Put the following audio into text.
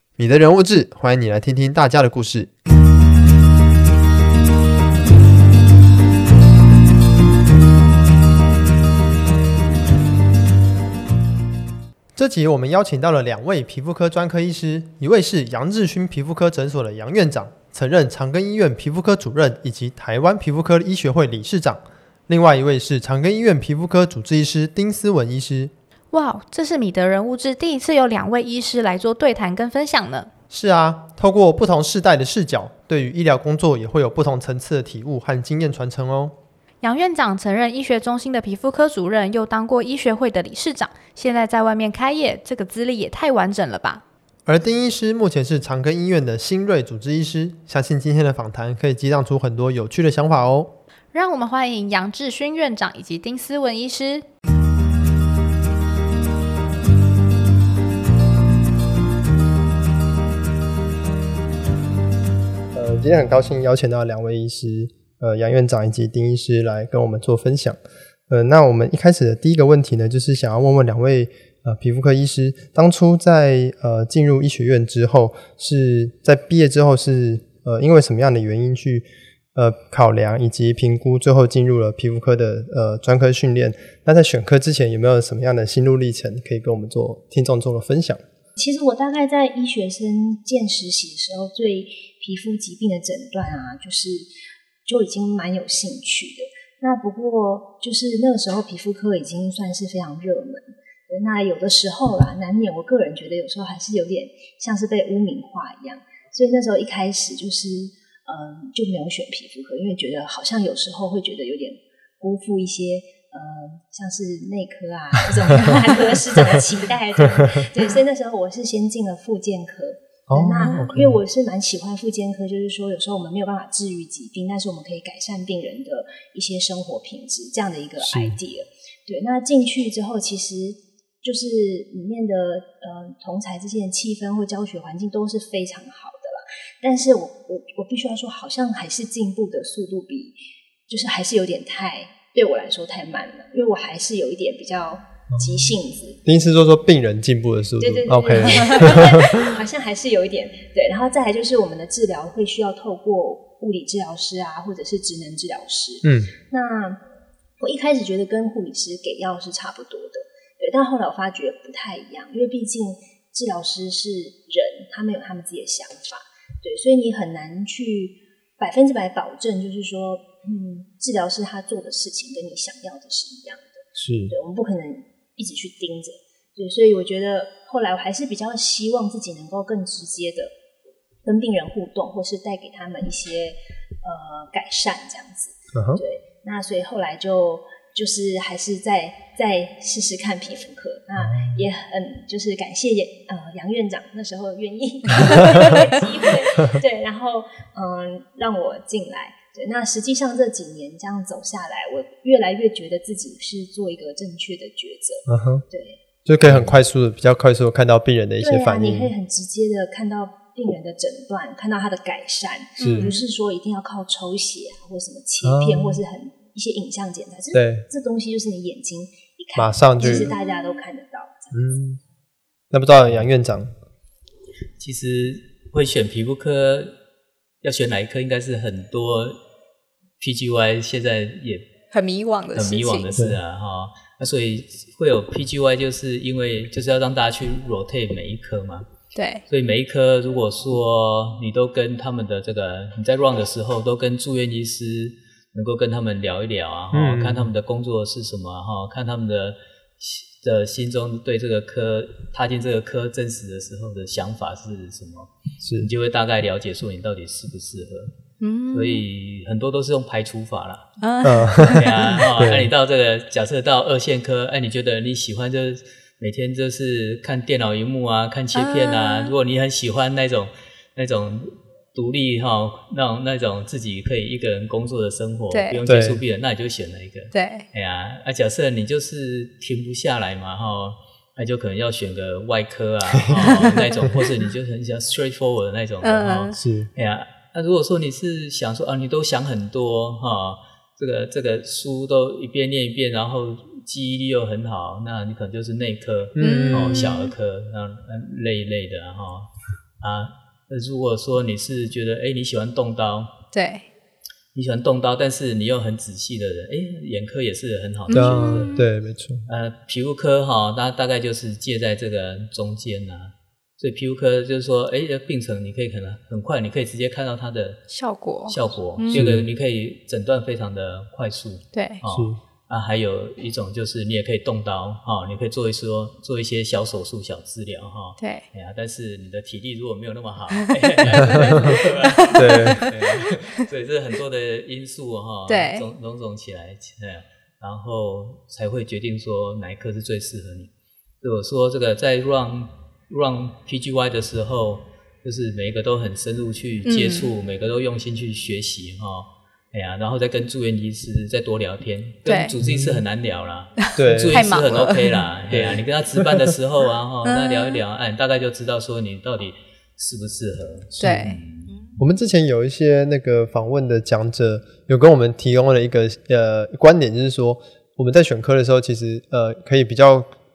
你的人物志，欢迎你来听听大家的故事。这集我们邀请到了两位皮肤科专科医师，一位是杨志勋皮肤科诊所的杨院长，曾任长庚医院皮肤科主任以及台湾皮肤科医学会理事长；另外一位是长庚医院皮肤科主治医师丁思文医师。哇，哦这是米德人物志第一次有两位医师来做对谈跟分享呢。是啊，透过不同世代的视角，对于医疗工作也会有不同层次的体悟和经验传承哦。杨院长曾任医学中心的皮肤科主任，又当过医学会的理事长，现在在外面开业，这个资历也太完整了吧！而丁医师目前是长庚医院的新锐主治医师，相信今天的访谈可以激荡出很多有趣的想法哦。让我们欢迎杨志勋院长以及丁思文医师。呃，今天很高兴邀请到两位医师，呃，杨院长以及丁医师来跟我们做分享。呃，那我们一开始的第一个问题呢，就是想要问问两位呃皮肤科医师，当初在呃进入医学院之后，是在毕业之后是呃因为什么样的原因去呃考量以及评估，最后进入了皮肤科的呃专科训练？那在选科之前有没有什么样的心路历程可以跟我们做听众做个分享？其实我大概在医学生见实习的时候，对皮肤疾病的诊断啊，就是就已经蛮有兴趣的。那不过就是那个时候皮肤科已经算是非常热门，那有的时候啦，难免我个人觉得有时候还是有点像是被污名化一样，所以那时候一开始就是嗯就没有选皮肤科，因为觉得好像有时候会觉得有点辜负一些呃，像是内科啊这种 外科师长的期待，啊这样对，所以那时候我是先进了复健科。哦那因为我是蛮喜欢复健科，就是说有时候我们没有办法治愈疾病，但是我们可以改善病人的一些生活品质这样的一个是 idea。对，那进去之后，其实就是里面的呃同才之间的气氛或教学环境都是非常好的啦。但是我我我必须要说，好像还是进步的速度比就是还是有点太对我来说太慢了，因为我还是有一点比较急性子。丁医师说说病人进步的速度对对对 o k 对好像还是有一点对。然后再来就是我们的治疗会需要透过物理治疗师啊，或者是职能治疗师。嗯，那我一开始觉得跟护理师给药是差不多的，对，但后来我发觉不太一样，因为毕竟治疗师是人，他们有他们自己的想法，对，所以你很难去百分之百保证，就是说，嗯，治疗师他做的事情跟你想要的是一样的。是对，我们不可能一直去盯着。对，所以我觉得后来我还是比较希望自己能够更直接的跟病人互动，或是带给他们一些呃改善这样子。嗯哼，对，那所以后来就就是还是再再试试看皮肤科，那也很就是感谢呃杨院长那时候愿意 给我机会，对，然后嗯让我进来。对，那实际上这几年这样走下来，我越来越觉得自己是做一个正确的抉择。嗯哼，对，就可以很快速的、比较快速的看到病人的一些对啊，反你可以应，很直接的看到病人的诊断，看到他的改善，是嗯嗯不是说一定要靠抽血啊，或什么切片，哦或是很一些影像检查，这对这东西就是你眼睛一看，马上就其实大家都看得到。嗯。那不知道杨院长，其实会选皮肤科，要选哪一科，应该是很多 PGY 现在也很迷惘的很迷惘的事啊，哈、那所以会有 PGY，就是因为就是要让大家去 rotate 每一科嘛。对，所以每一科，如果说你都跟他们的这个你在 run 的时候，都跟住院医师能够跟他们聊一聊啊，哈、嗯看他们的工作是什么啊哈、看他们的心的心中对这个科踏进这个科真实的时候的想法是什么，是 你就会大概了解说你到底适不适合。嗯所以很多都是用排除 法啦。啊嗯， 对啊，哦，对那你到这个假设到二线科，哎，你觉得你喜欢就每天就是看电脑荧幕啊，看切片啊。啊如果你很喜欢那种那种独立哈、那种那种自己可以一个人工作的生活，对不用接触对病人，那你就选哪一个？对，哎呀，啊，假设你就是停不下来嘛，哈、那就可能要选个 外科啊，哦、那种，或者你就很想 straightforward 的那种的，哈、嗯是哎呀，那如果说你是想说啊，你都想很多哈，这个这个书都一遍念一遍，然后记忆力又很好，那你可能就是内科，嗯哦，小儿科，那那类一类的哈啊。那如果说你是觉得哎你喜欢动刀，对，你喜欢动刀，但是你又很仔细的人，哎，眼科也是很好的对选啊择。对，没错，呃，皮肤科哈，那大概就是介在这个中间呐、所以皮肤科就是说，哎，这病程你可以可能很快，你可以直接看到它的效果效果嗯。第二个，你可以诊断非常的快速对，啊。是啊，还有一种就是你也可以动刀哈、你可以做一说做一些小手术、小治疗哈。对，哎呀，但是你的体力如果没有那么好， 对对， 所以这很多的因素哈， 对种种种起来，哎，然后才会决定说哪一科是最适合你。如果说这个在 run run PGY 的时候，就是每一个都很深入去嗯接触，每个都用心去学习哈。哎呀，然后再跟住院医师再多聊天，对跟主治医师很难聊啦，对住院太医师忙很了 OK 啦。哎呀，嗯对你跟他值班的时候啊，哈， 嗯那聊一聊，哎，你大概就知道说你到底适不适合。对嗯我们之前有一些那个访问的讲者，有跟我们提供了一个呃观点，就是说我们在选科的时候，其实呃可以比较